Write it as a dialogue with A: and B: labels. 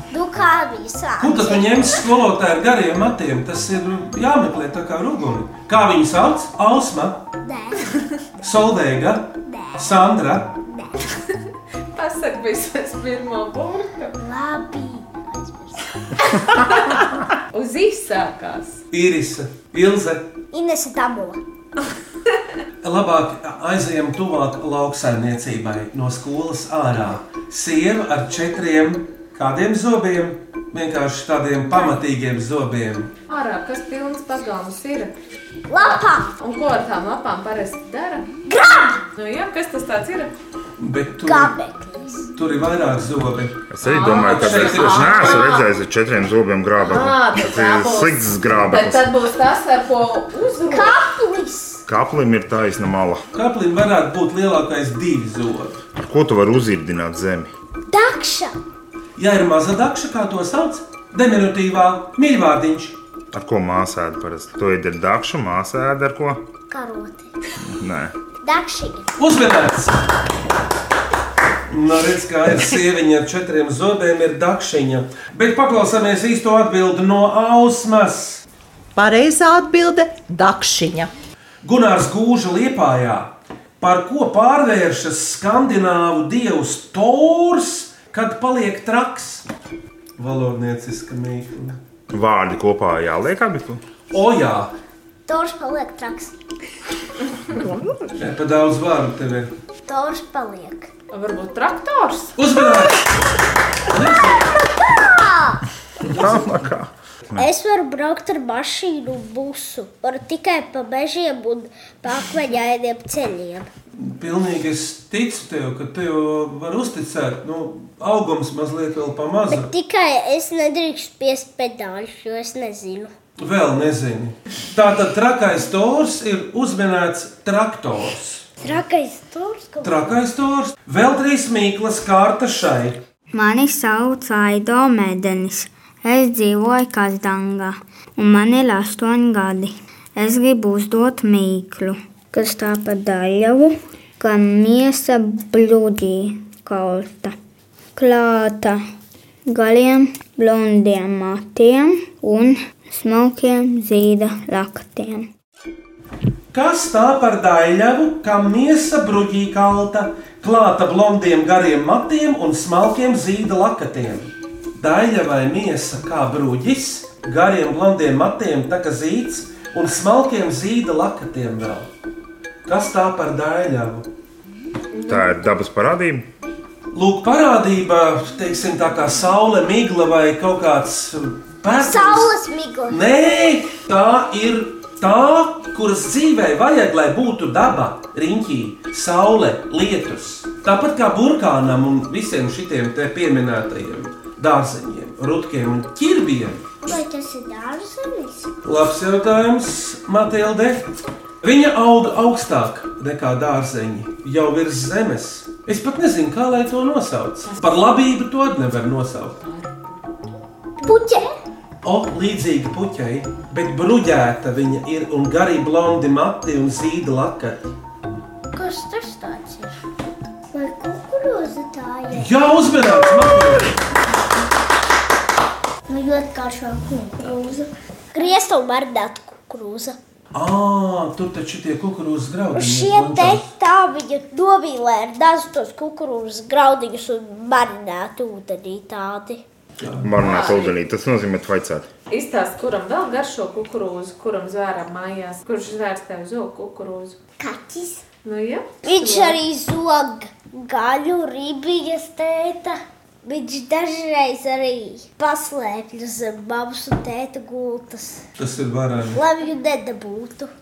A: Nu, kā viņi sāk?
B: Kur tad viņi ņems skolotāju ar gariem matiem? Tas ir jāmeklē tā kā rūgumi. Kā viņi sauc? Ausma,
A: Nē.
B: Solveiga, Sandra.
C: Pasak vismaz pirmo burtu.
A: Labi.
C: Uz izsākās.
B: Irisa, Ilze,
A: Ines ir dabula.
B: labāk aizejam tuvāk lauksaimniecībai, no skolas ārā. Sieva ar četriem kādiem zobiem, vienkārši tādiem pamatīgiem zobiem.
C: Ārā, kas pilns pagalmas ir.
A: Lapā.
C: Un ko ar tām lapām parasti dara?
A: Grab.
C: Nu jā, kas tas tāds ir?
B: Bet tur,
A: Gabeklis.
B: tur ir vairāk zobi.
D: Es arī domāju, ka
B: šeit
D: tas
B: ir-
D: ir. Es neesmu redzējis ar četriem zobiem
C: Ā,
D: grābekli.
C: Ah, tas
D: Tas ir
C: dabūs.
D: slikts
C: Bet
D: grābeklis.
C: tad būs tas, ar ko uzrunāt.
A: Kaplis.
D: Kaplim ir taisna mala.
B: Kaplim varētu būt lielākais divi zobi.
D: Ar ko tu vari uzirdināt zemi?
A: Dakša.
B: Ja ir maza dakša, kā to sauc, diminutīvā mīlvārdiņš.
D: Ar ko māsēda parasti? To ir dakša, māsēda ar ko?
A: Karoti.
D: Nē.
A: Dakšiņa.
B: Uzvedēts! Nu, redz, kā ir sieviņa ar četriem zobiem, ir dakšiņa. Bet paklausāmies īsto atbildi no ausmas.
E: Pareizā atbilde - dakšiņa.
B: Gunārs Gūža liepājā. Par ko pārvēršas skandināvu dievs Tors, kad paliek traks? Valodnieciska mīkla.
D: Vārdi kopā jāliek abi. tu?
B: O jā,
A: Tors paliek traks.
B: ne pa daudz vārdu tev ir.
A: Tors paliek.
C: Varbūt traktors.
B: Uzvedēts!
D: Tā kā.
A: Es varu braukt ar mašīnu, busu. Varu tikai pa mežiem un pa akmeņainiem ceļiem.
B: Pilnīgi es ticu tev, ka tev var uzticēt. Nu, augums mazliet vēl pamazs.
A: Bet tikai es nedrīkstu piest pedāļus, jo es nezinu.
B: Vēl nezinu. Tā tad trakais tors ir uzminēts traktors.
A: Trakais tors, ko
B: Trakais tors, vēl trīs mīklas kārta šai.
F: Mani sauc Aido Mēdenis. Es dzīvoju Kazdangā, un man ir astoņi gadi. Es gribu uzdot mīklu, kas tā pa daļavu, kā miesa blūdī kalta. Klāta galiem, blondiem matiem un smalkiem zīda laktiem.
B: Kas tā par daļļavu, kā miesa bruģī kalta, klāta blondiem gariem matiem un smalkiem zīda lakatiem? Daļļa vai miesa kā bruģis, gariem blondiem matiem, tā kā zīds un smalkiem zīda lakatiem vēl. Kas tā par daļļavu?
D: Tā ir dabas parādība.
B: Lūk, parādība, teiksim, tā kā saule, migla vai kaut kāds pēdas.
A: Saules migla.
B: Nē, tā ir tā, kuras dzīvē vajag, lai būtu daba, riņķī, saule, lietus. Tāpat kā burkānam un visiem šiem te pieminētajiem dārzeņiem, rutkiem un ķirbiem.
A: Vai tas ir dārzenis?
B: Labs jautājums, Matilde. Viņa aug augstāk nekā dārzeņi, jau virs zemes. Es pat nezinu, kā lai to nosauc. Par labību to nevar nosaukt.
A: Puķe.
B: O, līdzīga puķei, bet bruģēta viņa ir un garīgi blondi mati un zīda lakati.
A: Kas kas tas tāds ir? Vai kukurūza tā ir?
B: Jā, uzmanīgs, mākslinieks!
A: Nu, ļoti karšā kukurūza. Griestu bardāt kukurūza.
B: Ā, tur taču tie kukurūzas graudi.
A: Šie te tā viņa dobīlē ir dažus tos kukurūzas graudiņus un marinētu ūdenī tādi.
D: Marināts ūdenī, tas nozīmē tvaicāt.
C: Izstāst, kuram vēl garšo kukurūzu, kuram zvēram mājās, kurš zvērs tev zog kukurūzu.
A: Kaķis.
C: Nu, jā.
A: Viņš arī zog gaļu, rībīgas tēta. Viņš dažreiz arī paslēpjas zem mammas un tēta gultas,
B: Tas ir varami.
A: lai viņu nedabūtu.